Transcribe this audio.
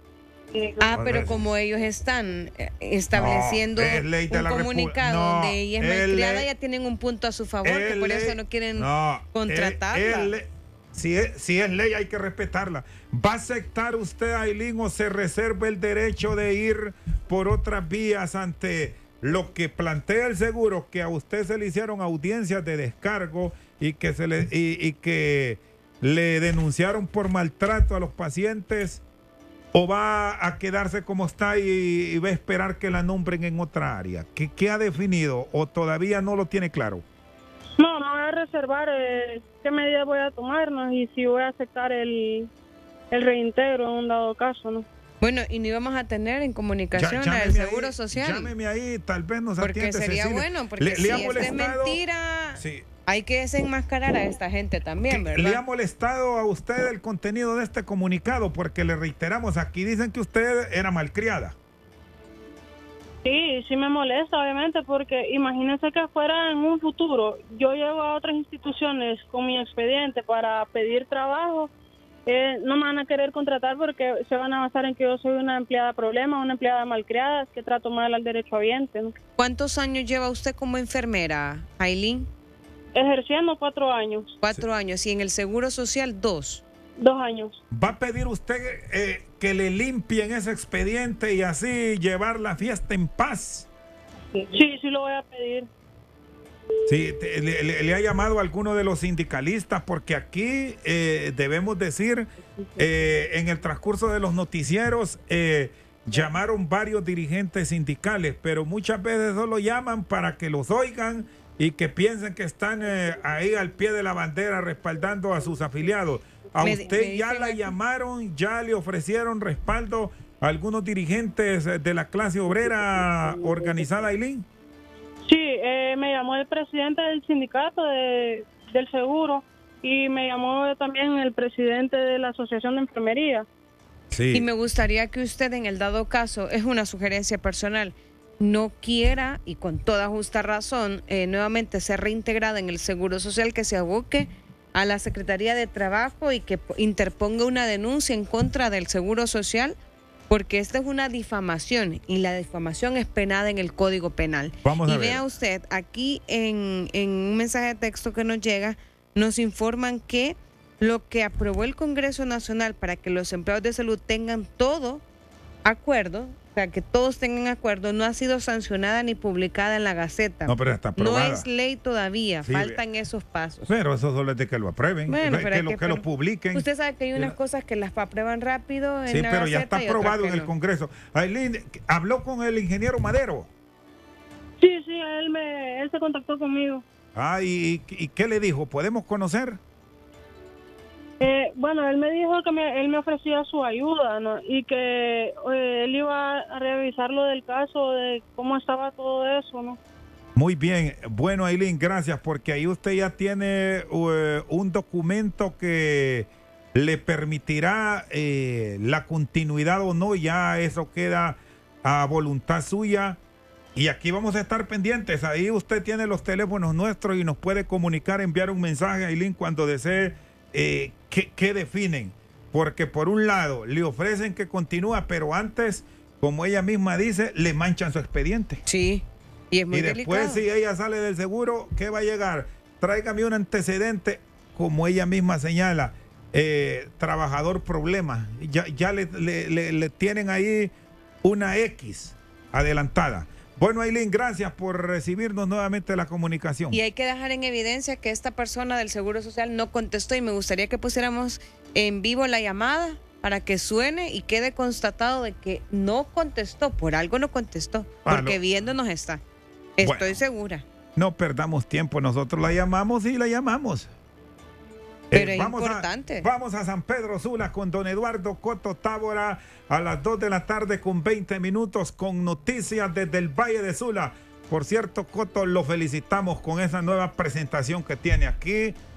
Ah, pero como ellos están eh, estableciendo No, es ley de un la comunicado no, donde ella es malcriada, ya tienen un punto a su favor, que por eso no quieren No, contratarla. es- si, es, si es ley hay que respetarla. ¿Va a aceptar usted, Aileen, o se reserva el derecho de ir por otras vías ante lo que plantea el seguro, que a usted se le hicieron audiencias de descargo y que, se le, y, y que le denunciaron por maltrato a los pacientes? ¿O va a quedarse como está y, y va a esperar que la nombren en otra área? ¿Qué, qué ha definido o todavía no lo tiene claro? No, no voy a reservar eh, qué medidas voy a tomar ¿no? y si voy a aceptar el, el reintegro en un dado caso. ¿no? Bueno, y no íbamos a tener en comunicación Ya- llámeme Seguro ahí, Social. Llámeme ahí, tal vez nos Porque atiende sería Cecilia. bueno, porque Le- si le ha esto es mentira, Sí. Hay que desenmascarar a esta gente también, ¿Le ha ¿verdad? molestado a usted el contenido de este comunicado? Porque le reiteramos, aquí dicen que usted era malcriada. Sí, sí me molesta, obviamente, porque imagínense que fuera en un futuro, yo llego a otras instituciones con mi expediente para pedir trabajo, eh, no me van a querer contratar porque se van a basar en que yo soy una empleada problema, una empleada malcriada, que trato mal al derecho habiente. ¿no? ¿Cuántos años lleva usted como enfermera, Aileen? Ejerciendo cuatro años, Cuatro años. Y en el Seguro Social, dos. dos años. ¿Va a pedir usted eh, que le limpien ese expediente y así llevar la fiesta en paz? Sí, sí lo voy a pedir. Sí, te- le, le- le ha llamado a alguno de los sindicalistas porque aquí eh, debemos decir, eh, en el transcurso de los noticieros, eh, llamaron varios dirigentes sindicales, pero muchas veces solo llaman para que los oigan y que piensen que están eh, ahí al pie de la bandera respaldando a sus afiliados. A Me- usted me ya la aquí- llamaron, ya le ofrecieron respaldo a algunos dirigentes eh, de la clase obrera organizada, Aileen. Sí, eh, me llamó el presidente del sindicato de- del seguro y me llamó también el presidente de la Asociación de Enfermería. Sí. Y me gustaría que usted, en el dado caso, es una sugerencia personal, no quiera, y con toda justa razón, eh, nuevamente ser reintegrada en el Seguro Social, que se aboque a la Secretaría de Trabajo y que po- interponga una denuncia en contra del Seguro Social, porque esta es una difamación y la difamación es penada en el Código Penal. Vamos a y ver. vea usted, aquí en, en un mensaje de texto que nos llega, nos informan que lo que aprobó el Congreso Nacional para que los empleados de salud tengan todo acuerdo, sea, que todos tengan acuerdo, no ha sido sancionada ni publicada en la Gaceta. No, pero está No aprobada. es ley todavía, Sí, faltan esos pasos. Pero eso solo es de que lo aprueben, Bueno, que, pero lo, que que lo publiquen. Usted sabe que hay unas cosas que las aprueban rápido en Sí, la pero ya está aprobado en el no. Congreso. Aileen, habló con el ingeniero Madero. Sí, sí, él, me, él se contactó conmigo. Ah, ¿y, y qué le dijo? ¿Podemos conocer? Eh, bueno, él me dijo que me, él me ofrecía su ayuda y que eh, él iba a revisar lo del caso, de cómo estaba todo eso, ¿no? Muy bien. Bueno, Aileen, gracias, porque ahí usted ya tiene eh, un documento que le permitirá eh, la continuidad o no. Ya eso queda a voluntad suya. Y aquí vamos a estar pendientes. Ahí usted tiene los teléfonos nuestros y nos puede comunicar, enviar un mensaje, Aileen, cuando desee eh, qué, qué definen. Porque por un lado le ofrecen que continúa, pero antes, como ella misma dice, le manchan su expediente. Sí, y es muy y después, delicado. si ella sale del seguro, ¿qué va a llegar? Tráigame un antecedente, como ella misma señala, eh, trabajador problema. Ya, ya le, le- le- le tienen ahí una X adelantada. Bueno, Aileen, gracias por recibirnos nuevamente la comunicación. Y hay que dejar en evidencia que esta persona del Seguro Social no contestó y me gustaría que pusiéramos en vivo la llamada para que suene y quede constatado de que no contestó, por algo no contestó, Ah, porque no. viéndonos está. Estoy Bueno. segura. no perdamos tiempo, nosotros la llamamos y la llamamos. Pero es vamos importante. A, vamos a San Pedro Sula con don Eduardo Coto Tábora a las 2 de la tarde con 20 minutos con noticias desde el Valle de Sula. Por cierto, Coto, lo felicitamos con esa nueva presentación que tiene aquí.